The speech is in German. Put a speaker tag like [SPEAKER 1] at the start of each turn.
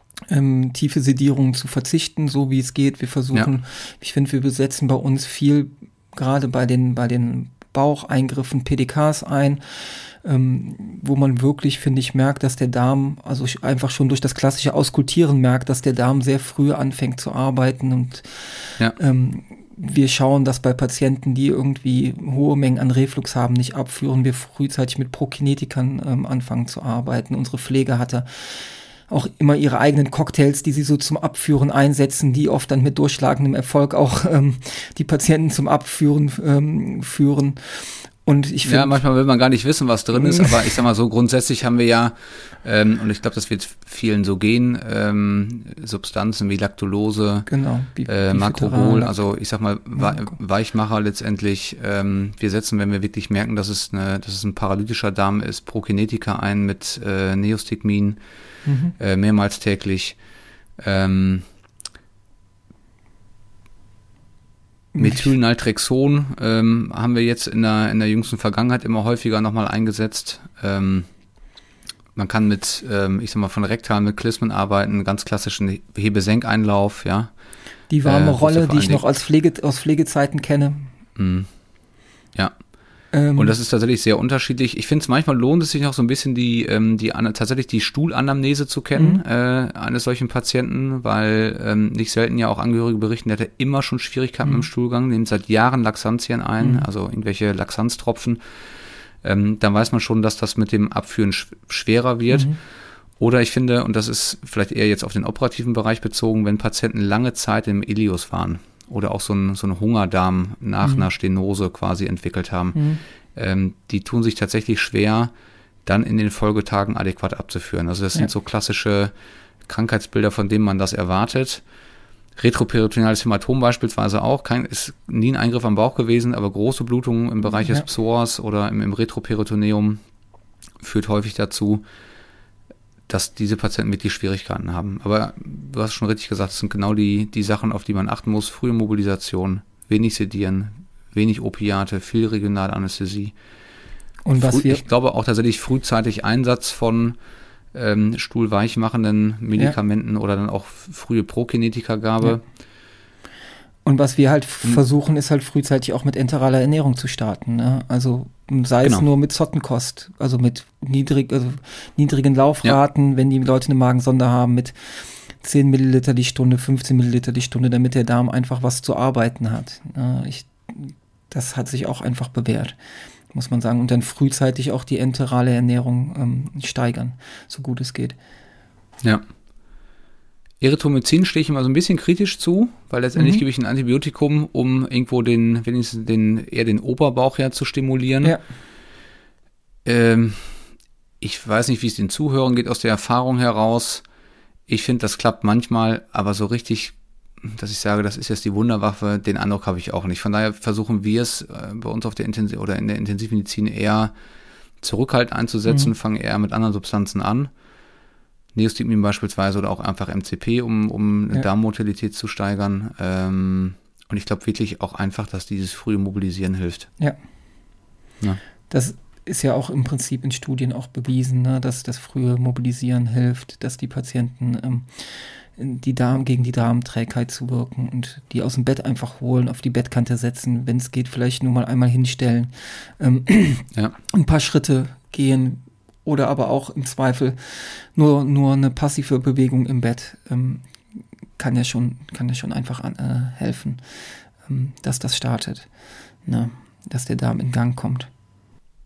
[SPEAKER 1] ähm, tiefe Sedierung zu verzichten, so wie es geht. Wir versuchen, ja. ich finde, wir besetzen bei uns viel, gerade bei den, bei den Baucheingriffen, PDKs ein ähm, wo man wirklich, finde ich, merkt, dass der Darm, also einfach schon durch das klassische Auskultieren merkt, dass der Darm sehr früh anfängt zu arbeiten und ja. ähm, wir schauen, dass bei Patienten, die irgendwie hohe Mengen an Reflux haben, nicht abführen, wir frühzeitig mit Prokinetikern ähm, anfangen zu arbeiten. Unsere Pflege hatte auch immer ihre eigenen Cocktails, die sie so zum Abführen einsetzen, die oft dann mit durchschlagendem Erfolg auch ähm, die Patienten zum Abführen ähm, führen. Und ich finde.
[SPEAKER 2] Ja, manchmal will man gar nicht wissen, was drin ist, aber ich sag mal so, grundsätzlich haben wir ja, ähm, und ich glaube, das wird vielen so gehen, ähm, Substanzen wie Laktulose,
[SPEAKER 1] genau,
[SPEAKER 2] Bi äh, Makrobol, also ich sag mal, Weichmacher letztendlich. Ähm, wir setzen, wenn wir wirklich merken, dass es, eine, dass es ein paralytischer Darm ist, Prokinetika ein mit äh, Neostigmin, mhm. äh, mehrmals täglich. Ähm, Methylnaltrexon ähm, haben wir jetzt in der, in der jüngsten Vergangenheit immer häufiger nochmal eingesetzt. Ähm, man kann mit, ähm, ich sag mal, von rektal mit Klismen arbeiten, ganz klassischen Hebesenkeinlauf, ja.
[SPEAKER 1] Die warme äh, Rolle, die ich noch als Pflege, aus Pflegezeiten kenne.
[SPEAKER 2] Mm, ja. Ähm, und das ist tatsächlich sehr unterschiedlich. Ich finde es manchmal lohnt es sich noch so ein bisschen die, ähm, die tatsächlich die Stuhlanamnese zu kennen mhm. äh, eines solchen Patienten, weil ähm, nicht selten ja auch Angehörige berichten, der hatte immer schon Schwierigkeiten mhm. mit dem Stuhlgang, nimmt seit Jahren Laxantien ein, mhm. also irgendwelche Laxanztropfen. Ähm, dann weiß man schon, dass das mit dem Abführen sch schwerer wird. Mhm. Oder ich finde, und das ist vielleicht eher jetzt auf den operativen Bereich bezogen, wenn Patienten lange Zeit im Ilios waren oder auch so ein, so ein Hungerdarm nach mhm. einer Stenose quasi entwickelt haben, mhm. ähm, die tun sich tatsächlich schwer, dann in den Folgetagen adäquat abzuführen. Also das ja. sind so klassische Krankheitsbilder, von denen man das erwartet. Retroperitoneales Hämatom beispielsweise auch, kein, ist nie ein Eingriff am Bauch gewesen, aber große Blutungen im Bereich ja. des Psoas oder im, im Retroperitoneum führt häufig dazu, dass diese Patienten wirklich Schwierigkeiten haben. Aber du hast schon richtig gesagt, es sind genau die, die Sachen, auf die man achten muss. Frühe Mobilisation, wenig Sedieren, wenig Opiate, viel regionale Anästhesie. Und was Früh, wir ich glaube auch tatsächlich frühzeitig Einsatz von ähm, stuhlweichmachenden Medikamenten ja. oder dann auch frühe Prokinetikagabe. Ja.
[SPEAKER 1] Und was wir halt hm. versuchen, ist halt frühzeitig auch mit enteraler Ernährung zu starten. Ne? Also sei genau. es nur mit Zottenkost, also mit niedrig, also niedrigen Laufraten, ja. wenn die Leute eine Magensonde haben, mit 10 Milliliter die Stunde, 15 Milliliter die Stunde, damit der Darm einfach was zu arbeiten hat. Ne? Ich, das hat sich auch einfach bewährt, muss man sagen. Und dann frühzeitig auch die enterale Ernährung ähm, steigern, so gut es geht.
[SPEAKER 2] Ja. Erythromycin stehe ich immer so ein bisschen kritisch zu, weil letztendlich mhm. gebe ich ein Antibiotikum, um irgendwo den, wenigstens den, eher den Oberbauch her zu stimulieren. Ja. Ähm, ich weiß nicht, wie es den Zuhörern geht aus der Erfahrung heraus. Ich finde, das klappt manchmal, aber so richtig, dass ich sage, das ist jetzt die Wunderwaffe, den Eindruck habe ich auch nicht. Von daher versuchen wir es äh, bei uns auf der Intensiv oder in der Intensivmedizin eher zurückhaltend einzusetzen, mhm. fangen eher mit anderen Substanzen an. Neostigmin beispielsweise oder auch einfach MCP, um, um ja. Darmmotilität zu steigern. Ähm, und ich glaube wirklich auch einfach, dass dieses frühe Mobilisieren hilft.
[SPEAKER 1] Ja. ja. Das ist ja auch im Prinzip in Studien auch bewiesen, ne, dass das frühe Mobilisieren hilft, dass die Patienten ähm, die Darm gegen die Darmträgheit zu wirken und die aus dem Bett einfach holen, auf die Bettkante setzen, wenn es geht, vielleicht nur mal einmal hinstellen, ähm, ja. ein paar Schritte gehen, oder aber auch im Zweifel nur, nur eine passive Bewegung im Bett ähm, kann ja schon, kann ja schon einfach an, äh, helfen, ähm, dass das startet, ne? dass der Darm in Gang kommt.